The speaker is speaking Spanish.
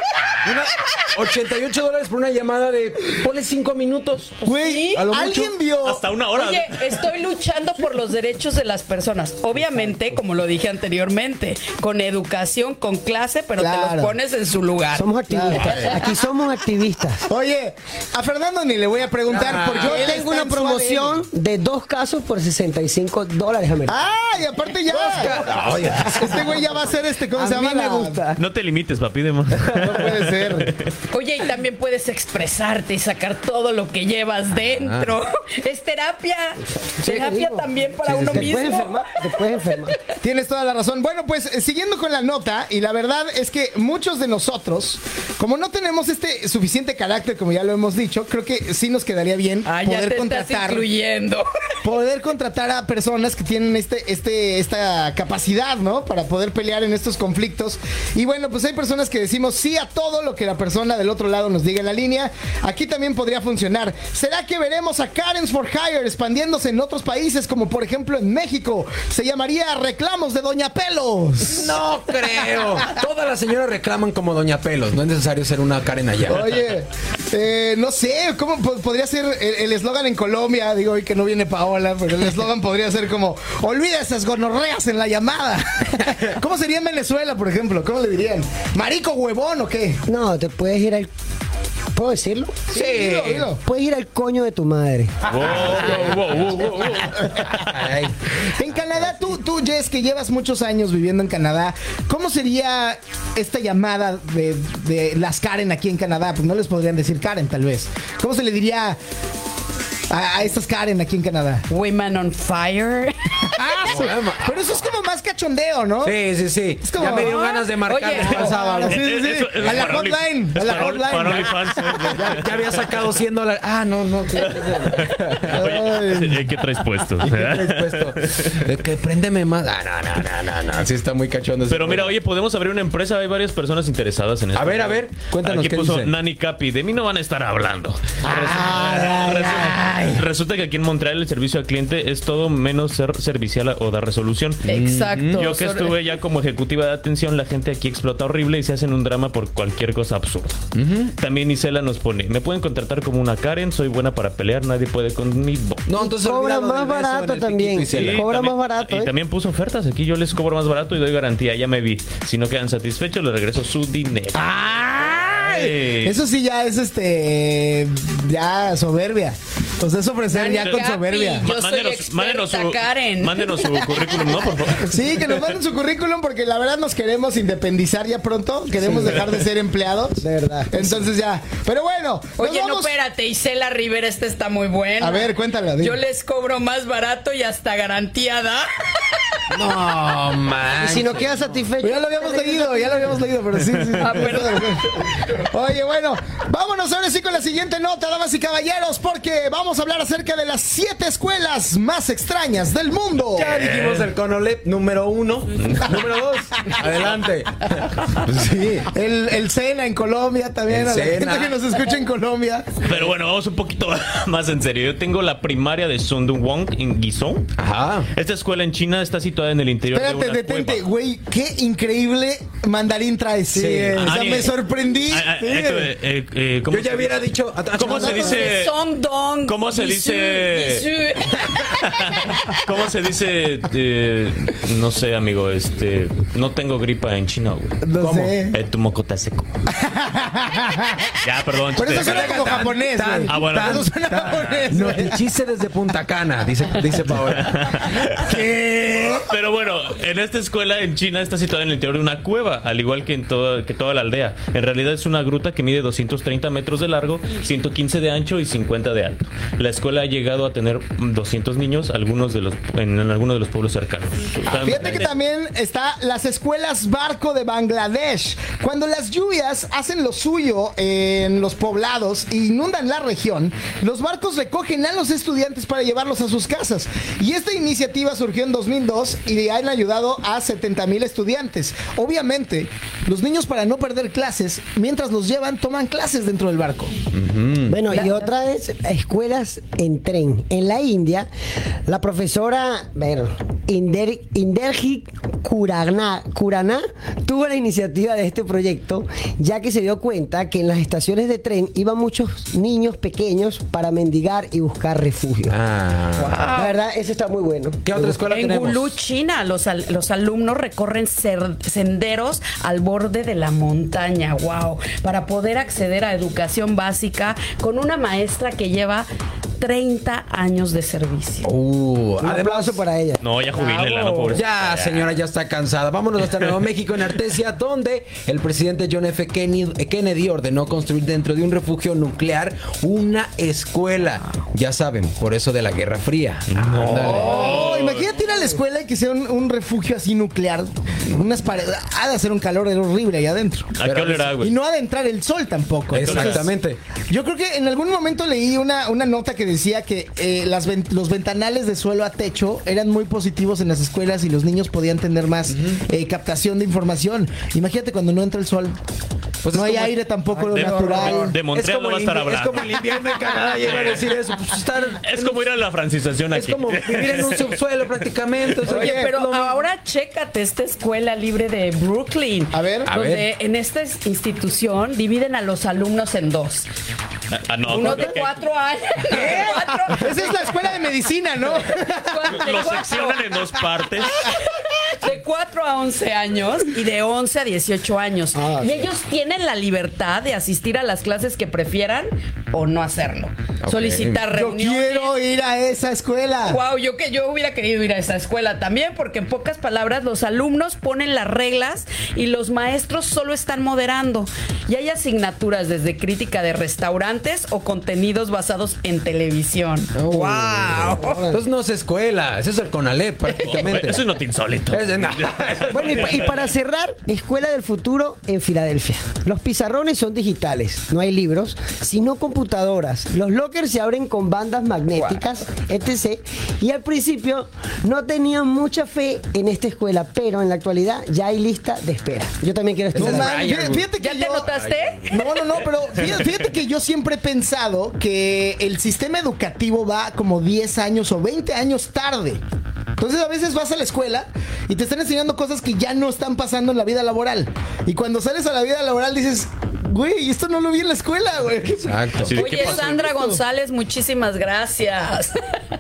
88 dólares por una llamada de ponle 5 minutos. Pues Güey, a lo mucho, alguien vio. Hasta una hora. Oye, estoy luchando por los derechos de las personas. Obviamente, como lo dije anteriormente, con educación, con clase, pero te Claro. los pones en su lugar. Somos activistas. Aquí somos activistas. Oye, a Fernando ni le voy a preguntar porque Yo él tengo está una en su ADN. promoción de dos casos por 65 dólares americanos. ¡Ay! Aparte ya. Este güey ya va a ser este, ¿cómo A se llama? mí me La- gusta. No te limites, papi, de más. No puede ser. Oye, y también puedes expresarte y sacar todo lo que llevas dentro. Ah. Es terapia. Ah, terapia digo. también para uno Te mismo. puedes enfermar, te puedes enfermar. Tienes toda la razón. Bueno, pues eh, siguiendo con la nota, y la verdad es que muchos de nosotros, como no tenemos este suficiente carácter, como ya lo hemos dicho, creo que sí nos quedaría bien Ah, ya poder te estás contratar. incluyendo. poder contratar a personas que tienen este, este, esta capacidad, ¿no? Para poder pelear en estos conflictos. Y bueno, pues hay personas que decimos sí a todo lo que la persona del otro lado nos diga en la línea. Aquí también podría funcionar. ¿Será que veremos a Karens for Hire expandiéndose en otros países, como por ejemplo en México? Se llamaría Reclamos de Doña Pelos. No creo. Todas las señoras reclaman como Doña Pelos. No es necesario ser una Karen allá. Oye, Eh, no sé, ¿cómo po- podría ser el el eslogan en Colombia? Digo, hoy que no viene Paola, pero el eslogan podría ser como: Olvida esas gonorreas en la llamada. ¿Cómo sería en Venezuela, por ejemplo? ¿Cómo le dirían? ¿Marico huevón o qué? No, te puedes ir al. ¿Puedo decirlo? Sí. dilo, dilo. Puedes ir al coño de tu madre. En Canadá, tú, tú, Jess, que llevas muchos años viviendo en Canadá, ¿cómo sería esta llamada de, de las Karen aquí en Canadá? Pues no les podrían decir Karen, tal vez. ¿Cómo se le diría a, a estas Karen aquí en Canadá? Women on fire. Ah, sí. Pero eso es como más cachondeo, ¿no? Sí, sí, sí. Es como- Ya me dieron ganas de marcar Oye. el sábado. Sí, sí, sí. Eso- eso es a la para Only- hotline, a es la para- hotline. para OnlyFans, ¿eh? Ya, ya había sacado 100 dólares. Ah, no, no. ¿qué, Ay. Oye, ¿Qué traes puesto? Eh, que préndeme más. Ah, no, no, no, no, no. Sí está muy cachondo. ese Pero mira, juego. oye, podemos abrir una empresa. Hay varias personas interesadas en esto. A ver, a ver, cuéntanos Aquí qué puso dice. Nani Capi. De mí no van a estar hablando. Ay, ay, ay. Resulta que aquí en Montreal el servicio al cliente es todo menos ser servicial o dar resolución. Exacto. Yo que Eh, Sobre- estuve ya como ejecutiva de atención, la gente aquí explota horrible y se hacen un drama por cualquier cosa absurda. También Isela nos pone, me pueden contratar como una Karen, soy buena para pelear, nadie puede conmigo. No, Y entonces cobra olvídalo del más beso en barato el piquito también. y se Sí. la- cobra también- más barato, Y ¿eh? también puso ofertas. Aquí yo les cobro más barato y doy garantía. Ya me vi. Si no quedan satisfechos, les regreso su dinero. ¡Ay! Eso sí ya es este ya soberbia. O sea, es ofrecer ya con Capi. soberbia. Yo soy experta, su, Karen. mándenos su currículum, ¿no? Por favor. Sí, que nos manden su currículum porque la verdad nos queremos independizar ya pronto. Queremos dejar de ser empleados. De verdad. Entonces ya. Pero bueno, nos Oye, no, vamos. espérate, Isela Rivera, esta está muy buena. A ver, cuéntalo. dime. Yo les cobro más barato y hasta garantía da. No, man. Y si no queda satisfecho. Pero ya lo habíamos leído, ya lo habíamos leído, pero sí, sí. Ah, perdón. Oye, bueno, vámonos ahora sí con la siguiente nota, damas y caballeros, porque vamos a hablar acerca de las siete escuelas más extrañas del mundo. Ya dijimos el Conolep número uno. número dos. Adelante. Sí. El, el Sena en Colombia también, El a la Sena. gente que nos escucha en Colombia. Pero bueno, vamos un poquito más en serio. Yo tengo la primaria de Sundung Wong en Guizhou. Ajá. Esta escuela en China está situada en el interior de Espérate, una detente, cueva. güey, qué increíble mandarín traes. Sí, o sea, Ah, me eh, sorprendí. ah, ah, Sí. eh, eh, eh, ¿cómo Yo ya se hubiera dice? dicho. ¿Cómo se dice? Song dong. Eh, Eh, ¿Cómo se Bisú, dice? bisú. ¿Cómo se dice? eh, no sé, amigo. Este, no tengo gripa en China, güey. No sé. Eh, tu moco está seco. ya, perdón. Pero eso chiste. suena como japonés, güey. ah, bueno. Eso suena japonés. No, güey. el chiste desde Punta Cana, dice, dice Paola. ¿Qué? Pero bueno, en esta escuela en China está situada en el interior de una cueva, al igual que en toda, que toda la aldea. En realidad es una gruta que mide 230 metros de largo, 115 de ancho y 50 de alto. La escuela ha llegado a tener 200 niños algunos de los, en, en algunos de los pueblos cercanos. Ah, Fíjate que también está las escuelas barco de Bangladesh. Cuando las lluvias hacen lo suyo en los poblados e inundan la región, los barcos recogen a los estudiantes para llevarlos a sus casas. Y esta iniciativa surgió en 2002 y han ayudado a 70 mil estudiantes. Obviamente, los niños para no perder clases, mientras los llevan, toman clases dentro del barco. Mm. Bueno, y otra es escuelas en tren. En la India, la profesora bueno, Inder, Inderjit Kurana, Kurana tuvo la iniciativa de este proyecto, ya que se dio cuenta que en las estaciones de tren iban muchos niños pequeños para mendigar y buscar refugio. La verdad, eso está muy bueno. Ah. ¿Qué otra escuela En tenemos? Gulú, China, los, al- los alumnos recorren cer- senderos al borde de la montaña, wow, para poder acceder a educación básica con una maestra que lleva 30 años de servicio. Uh, Un aplauso para ella. No, ya jubílenla, no, pobre. Ya, señora, ya está cansada. Vámonos hasta Nuevo México, en Artesia, donde el presidente John F. Kennedy eh, Kennedy ordenó construir dentro de un refugio nuclear una escuela. Ya saben, por eso de la Guerra Fría. Ándale. Oh, imagínate ir a la escuela y que sea un, un refugio así nuclear. Unas paredes. Ha de hacer un calor horrible ahí adentro. ¿A qué olerá, Y güey? no ha de entrar el sol tampoco. Exactamente. Yo creo que en algún momento leí una, una nota que decía que eh, las ven- los ventanales de suelo a techo eran muy positivos en las escuelas y los niños podían tener más eh, captación de información. Imagínate cuando no entra el sol. Pues no es hay como- aire tampoco De- natural. de Montreal no va a estar el invi- Es hablando. como el invierno en Canadá y iba a decir eso. pues, estar- Es como ir a la francización es aquí. como vivir en un subsuelo prácticamente. o sea, Oye, que- pero no- ahora chécate esta escuela libre de Brooklyn. A ver. A donde ver. en esta institución dividen a los alumnos en dos. Ah, no, Uno creo de que- cuatro años. Cuatro- Esa es la escuela de medicina, ¿no? cuatro- de Lo cuatro- seccionan en dos partes. de 4 a 11 años y de 11 a 18 años. Ah, y ellos tienen la libertad de asistir a las clases que prefieran o no hacerlo. Solicitar Yo reuniones. quiero ir a esa escuela. Wow, yo que yo hubiera querido ir a esa escuela también, porque en pocas palabras los alumnos ponen las reglas y los maestros solo están moderando. Y hay asignaturas desde crítica de restaurantes o contenidos basados en televisión. Oh. wow. Entonces Pues no es escuela, eso es el Conalep prácticamente. Eso es no te insólito. Es- no. Bueno, y, pa- y para cerrar, Escuela del Futuro en Filadelfia. Los pizarrones son digitales, no hay libros, sino computadoras. Los lockers se abren con bandas magnéticas, etc. Y al principio no tenían mucha fe en esta escuela, pero en la actualidad ya hay lista de espera. Yo también quiero No estudiar. man, Brian, fí- güey. fíjate que ¿Ya te yo- notaste? No, no, no, pero fíjate, fíjate que yo siempre he pensado que el sistema educativo va como 10 años o 20 años tarde. Entonces a veces vas a la escuela y te están enseñando cosas que ya no están pasando en la vida laboral. Y cuando sales a la vida laboral dices, güey, esto no lo vi en la escuela, güey. Exacto. Así de, ¿qué Oye, pasó? Sandra González, muchísimas gracias.